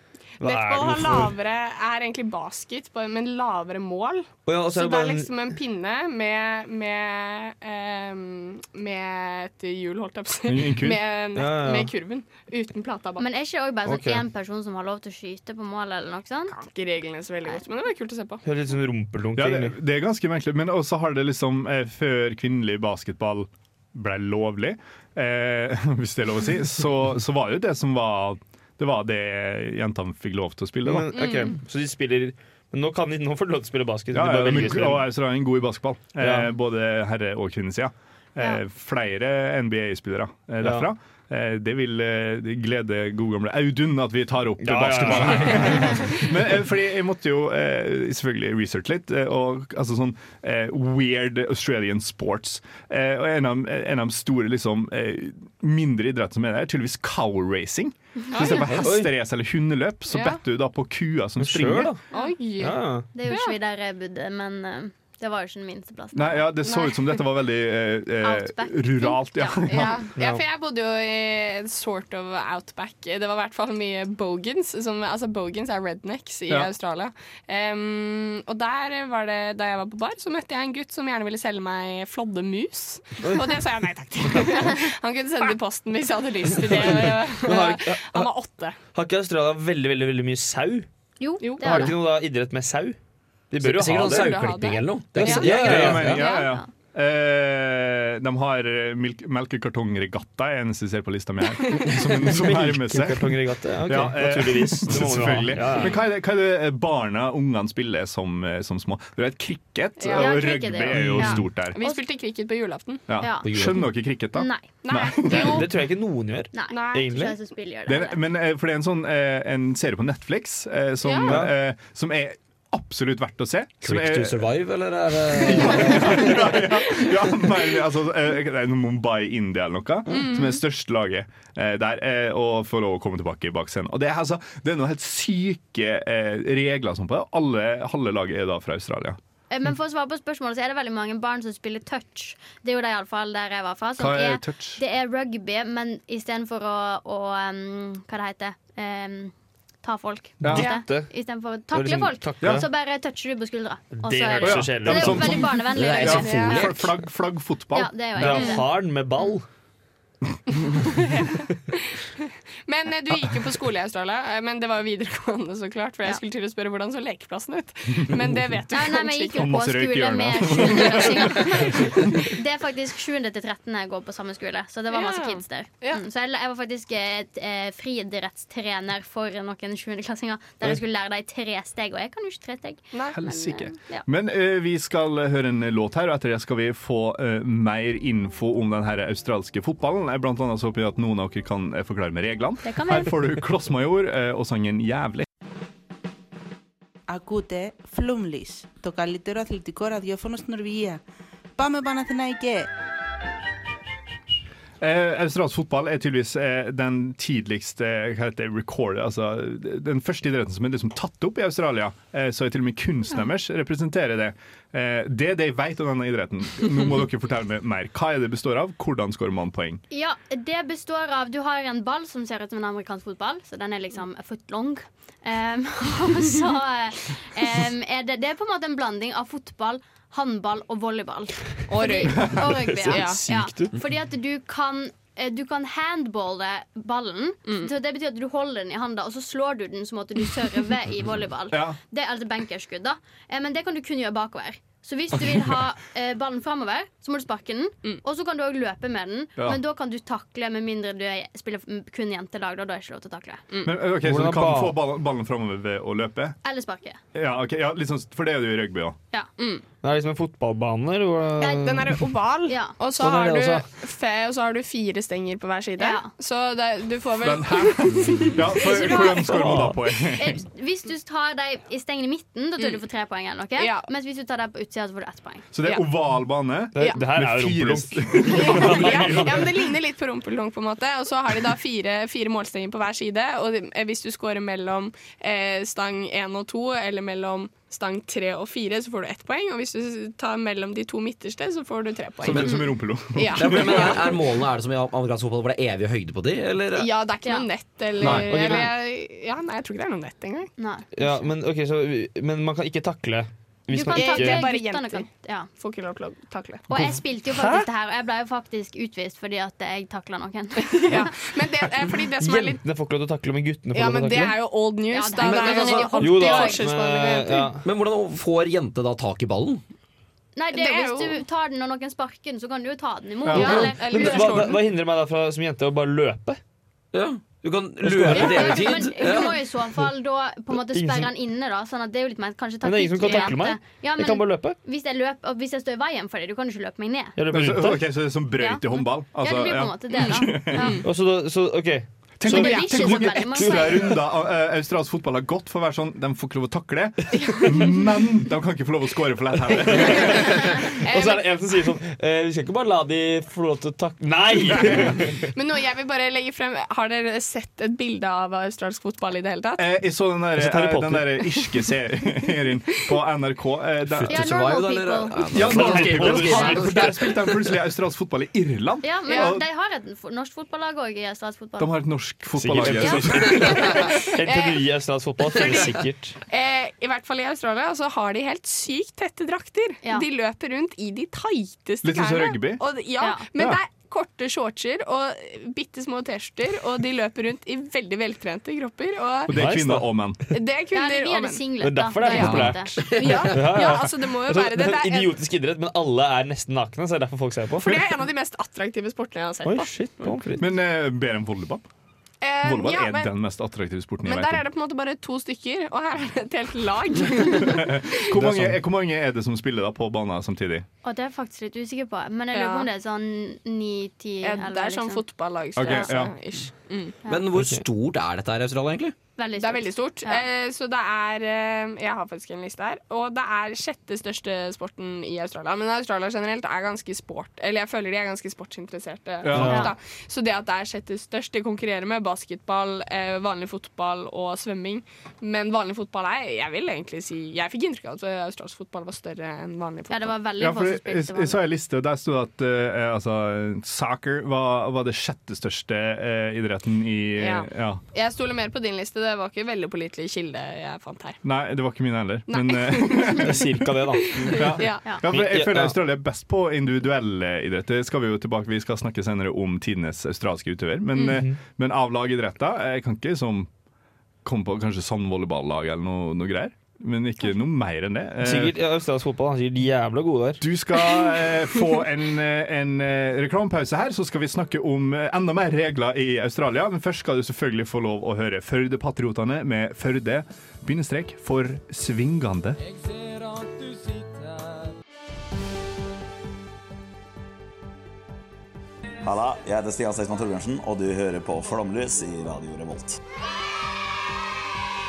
Hva Netball er har det hvorfor? lavere, er egentlig basket, bare- men lavere mål. Å ja, og så er Så det det er bare en- liksom en pinne med Med, ehm, med et hjul, holdt jeg på å si. En- en kurv? Med, nett, Ja, ja. med kurven. Uten plata bak. Men er ikke det også bare sånn Ok. én person som har lov til å skyte på målet, eller noe sånt? Kan ikke reglene så veldig godt, men det var kult å se på. Høres litt sånn rumpeldunk Ja, det, egentlig. det er ganske merkelig. Men også har det liksom eh, Før kvinnelig basketball ble lovlig, eh, hvis det er lov å si, så, så var det jo det som var Det var det jentene fikk lov til å spille. da Men, Mm, ok, Så de spiller Men nå, kan de, nå får de lov til å spille basket. ja, men de ja, bare men- velger å spille. og Australia er god i basketball, eh, Ja. både herre- og kvinnesida. Eh, flere NBA-spillere eh, Ja. derfra. Eh, det vil eh, glede gode gamle Audun at vi tar opp Ja, ja, ja. basketball her. Men eh, fordi jeg måtte jo eh, selvfølgelig researche litt, eh, og altså sånn eh, weird Australian sports. Eh, og en av, en av de store liksom eh, mindre idrettene som er der, er tydeligvis cow racing. Så Istedenfor hesterace eller hundeløp, så Ja. better du da på kua som Sjøl, springer. da. Oi! Ja, ja. Det gjorde ikke vi der jeg bodde, men eh, det var jo ikke den minste plassen. Nei, ja, Det så ut som dette var veldig eh, eh, Outback. ruralt. Ja. Ja. ja, for jeg bodde jo i en sort of outback. Det var i hvert fall mye bogans. Som, altså bogans er rednecks i Ja. Australia. Em, og der var det, da jeg var på bar, så møtte jeg en gutt som gjerne ville selge meg flådde mus. Og det sa jeg nei takk til. Han kunne sende det i posten hvis jeg hadde lyst til det. har- ja, Han var åtte. Har ikke Australia veldig veldig, veldig mye sau? Jo, Jo. det Har de var det. ikke noe da, idrett med sau? De bør jo ha Sikkert det. noen det. saueklipping eller noe. Det er ikke så- Ja, ja, Ja, ja. men- ja, ja, Ja. Eh, de har eh, milk, melkekartongregatta, er eneste jeg ser på lista mi her. Som, som nærmer seg. Melkekartongregatte? Ja, ok, Ja, eh, naturligvis. Det må man jo ha. Selvfølgelig. Ja, ja. Men hva er det, hva er det eh, barna ungene spiller som, eh, som små? Du vet, Cricket Ja. Ja, og cricket, rugby ja. er jo Ja. stort der. Vi spilte cricket på julaften. Ja. Ja. Skjønner dere cricket, da? Nei. Nei, Det, jo. det tror jeg ikke noen gjør. Nei. Nei. Jeg tror ikke jeg som spiller gjør Det det. er, men eh, for det er en sånn eh, En serie på Netflix eh, som, Ja. eh, som er absolutt verdt å se. Som Quick to er, survive, eller er det ja, men, altså, eh, det er noe Mumbai, India eller noe, som er største laget eh, der, eh, og får lov å komme tilbake bak scenen. Og det er, altså, det er noen helt syke eh, regler og sånn på det. Alle, halve laget er da fra Australia. Eh, Men for å svare på spørsmålet, så er det veldig mange barn som spiller touch. Det er jo det iallfall der jeg var fra. som Hva er touch? Det er rugby, men istedenfor å, å um, Hva det heter um, Ta folk. Ja. Dytte. Istedenfor å er takle liksom folk, takle. så bare toucher du på skuldra. Og Det så er høres det. så Så det kjedelig er ut. jo Sånn- veldig barnevennlig. Det er rugby. isofolie. Fla- Flagg, flagg, fotball. Ja, det er jo Dra egentlig det. faren med ball. Men eh, du gikk jo på skole i Australia, eh, men det var jo videregående, så klart. For jeg skulle til å spørre hvordan så lekeplassen ut. Men det vet du Nei, nei, men kanskje jeg gikk ikke. Og jo på masse røyk i skole hjørnet. med 7.-klassinger. Det er faktisk 7. til 13. jeg går på samme skole, så det var masse Ja. kids der. Ja. Mm, så jeg, jeg var faktisk eh, et, eh, friidrettstrener for noen 7.-klassinger, der jeg skulle lære dem tre steg, og jeg kan jo ikke tre steg. Nei. Helsike. ja. Men eh, vi skal eh, høre en låt her, og etter det skal vi få eh, mer info om den her australske fotballen. Eh, Blant annet så håper jeg at noen av dere kan eh, forklare med reglene. Det kan vi. Her får du Klossmajor eh, og sangen 'Jævlig'. Ακούτε Flumlis, το καλύτερο αθλητικό ραδιόφωνο στην Νορβηγία. Πάμε Παναθηναϊκέ! Eh, Australsk fotball er tydeligvis eh, den tidligst eh, hva heter det, recorded, altså den første idretten som er liksom tatt opp i Australia. Eh, så er til og med kunstneren deres representerer det. Eh, det de vet om denne idretten. Nå må dere fortelle meg mer. Hva er det består av? Hvordan skårer man poeng? Ja, det består av Du har en ball som ser ut som en amerikansk fotball, så den er liksom a foot long. Em, og så eh, em, er det, det er på en måte en blanding av fotball, håndball og volleyball. Og røyk. Og rugby, ja. ja. sykt ut. Fordi at du kan eh, du kan handballe ballen. Så Det betyr at du holder den i handa, og så slår du den som at du server i volleyball. Ja. Det er altså bankerskudd, da. Eh, Men det kan du kun gjøre bakover. Så hvis du vil ha eh, ballen framover, så må du sparke den. Og så kan du òg løpe med den, Ja. men da kan du takle med mindre du er- spiller f- kun jentelag. Da, da er det ikke lov til å takle. Men, eh, ok, så Hvordan du er kan ba- få ballen, ballen framover ved å løpe? Eller sparke. Ja, ok, ja litt sånn, for det er det jo i rugby òg. Ja. Det er liksom en fotballbane. eller hvor- Ehm, Den er oval, Ehm, Ja. og, så Sånn er har det du fe, og så har du fire stenger på hver side. Ja. Så det, du får vel Men hæ? Ja, for, hvordan skårer man da poeng? Eh, Hvis du tar dem i stengen i midten, da tror jeg du får tre poeng. eller noe Ja. Mens hvis du tar dem på utsida, så får du ett poeng. Så det er Ja. oval bane. Det, Ja. det her er jo rumpelunk. fire ja, ja, men Det ligner litt på rumpeldunk, på en måte. Og så har de da fire, fire målstenger på hver side. Og de- eh, hvis du scorer mellom eh, stang én og to, eller mellom stang tre og fire, så får du ett poeng. Og hvis du tar mellom de to midterste, så får du tre som, poeng. som i rumpelo. Ja. Det er, men er, er målene er det som i amerikansk fotball, hvor det er evig høyde på de? Eller? ja, det er ikke noe nett, eller, Nei. Ok, eller ja, Nei, jeg tror ikke det er noe nett engang. Nei. Ja, men, ok, så, men man kan ikke takle Du hvis man kan ta ikke det. takle er bare guttene. jenter. Kan, ja. Får ikke lov til å takle. Og jeg spilte jo faktisk det her, og jeg ble jo faktisk utvist fordi at jeg takla noen. Ja. Men det, eh, fordi det som er litt Jentene får ikke lov til å takle, men guttene får Ja, lov til men å det er takle. jo old news. Ja, det da. er- Det men- altså- er men- sånn Jo da, alltid forskjellsbehandling av men, jenter. ja. Men hvordan får jente da tak i ballen? Nei, det, er Det er Hvis jo- du tar den og noen sparker den, så kan du jo ta den imot. Ja. Eller, Ja, Men Eller hva, hva, slår den. hva hindrer meg da fra, som jente å bare løpe? Ja. Du kan skal løpe være- Ja, deletid. men du må Ja. i så fall da på en måte Ingen som- sperre den inne, da. Sånn at det er jo litt mer kanskje Men det er ingen som kan taktikk- takle meg. Ja, Jeg kan men bare løpe. hvis jeg, løper, og hvis jeg står i veien for deg, du kan jo ikke løpe meg ned. Jeg løper rundt Ok, deg. så det er som brøyt i håndball. ja, det Altså, blir på en ja. måte det, da. Ja. Og så, da- så, ok Tenk Men om det det blir ikke tenk så om det veldig mange ekstra poeng. runder av eh, australsk fotball har gått for å være sånn De får ikke lov å takle, men de kan ikke få lov å score for lett heller. Og så er det en som sier sånn eh, Vi skal ikke bare la de få lov til å takle Nei! Men nå, jeg vil bare legge frem Har dere sett et bilde av australsk fotball i det hele tatt? Eh, Jeg så den Jeg der, så Harry eh, den der irske serien på NRK. eh, Der, Ja, normal people. ja, men- North Gable. North Gable. for der spilte de plutselig australsk fotball i Irland. Ja, men Ja. de har et f- norsk fotballag òg i De statsfotball. har et norsk fotballag. Sikkert. Ja. LTNI i australsk fotball finnes sikkert. Eh, I hvert fall i Australia så har de helt sykt tette drakter. Ja. De løper rundt i de tighteste Litt sånn som rugby? Og, Ja. ja, men Ja. det er korte shortser og bitte små T-skjorter, og de løper rundt i veldig veltrente kropper. Og Og det er Nice, da. kvinner og menn. det er Ja, kunder vi og hadde menn. Det singlet, er da. derfor det er Da gjorde populært. vi det. Ja, ja. ja, altså det må jo Altså, være det. det er Det er, en, idiotisk idrett, men alle er nesten nakne. Så det er derfor folk ser på. for det er en av de mest attraktive sportene jeg har sett Oi, på. shit, pommes frites. Men eh, bedre enn volleyball. Eh, Volleyball ja, er men, den mest attraktive sporten jeg men vet om. der er det på en måte bare to stykker, og her er det et helt lag. Hvor Det er sånn. mange, er hvor mange er det som spiller da på banen samtidig? Og det er jeg faktisk litt usikker på. Men jeg lurer på Ja. om det er sånn ni, ti, Ja, elleve. det er sånn liksom. Ok, fotballagsstørrelse. ja. ish. Men hvor stort er dette her i Australia, egentlig? Det er veldig stort. Eh, så det er eh, Jeg har faktisk en liste her. Og det er sjette største sporten i Australia. Men Australia generelt er ganske sport. Eller jeg føler de er ganske sportsinteresserte. Ja. folk, da. Så det at det er sjette størst, de konkurrerer med basketball, eh, vanlig fotball og svømming. Men vanlig fotball er Jeg vil egentlig si Jeg fikk inntrykk av at eh, australsk fotball var større enn vanlig fotball. Ja, det var veldig Ja, for jeg, jeg, jeg så en liste, og der sto det at eh, altså, soccer var, var det sjette største eh, idretten i Ja. ja. Jeg stoler mer på din liste. Det var ikke veldig pålitelig kilde jeg fant her. Nei, det var ikke mine heller. Nei. Men, Det er cirka det, da. Ja. Ja. Ja, for jeg føler Ja. Australia er best på individuelle idretter. Skal Vi jo tilbake, vi skal snakke senere om tidenes australske utøver. Men, Mhm. eh, men av lagidretter Jeg kan ikke som, komme på kanskje sandvolleyballag eller noe, noe greier. Men ikke noe mer enn det. Eh, Sikkert ja, Australsk fotball er sikkert jævla gode der. Du skal eh, få en, eh, en eh, reklamepause her, så skal vi snakke om eh, enda mer regler i Australia. Men først skal du selvfølgelig få lov å høre Førde-patriotene med Førde bindestrek for svingende. Halla, jeg heter Stian Seksmann Torbjørnsen, og du hører på Flomlys i Radio Revolt.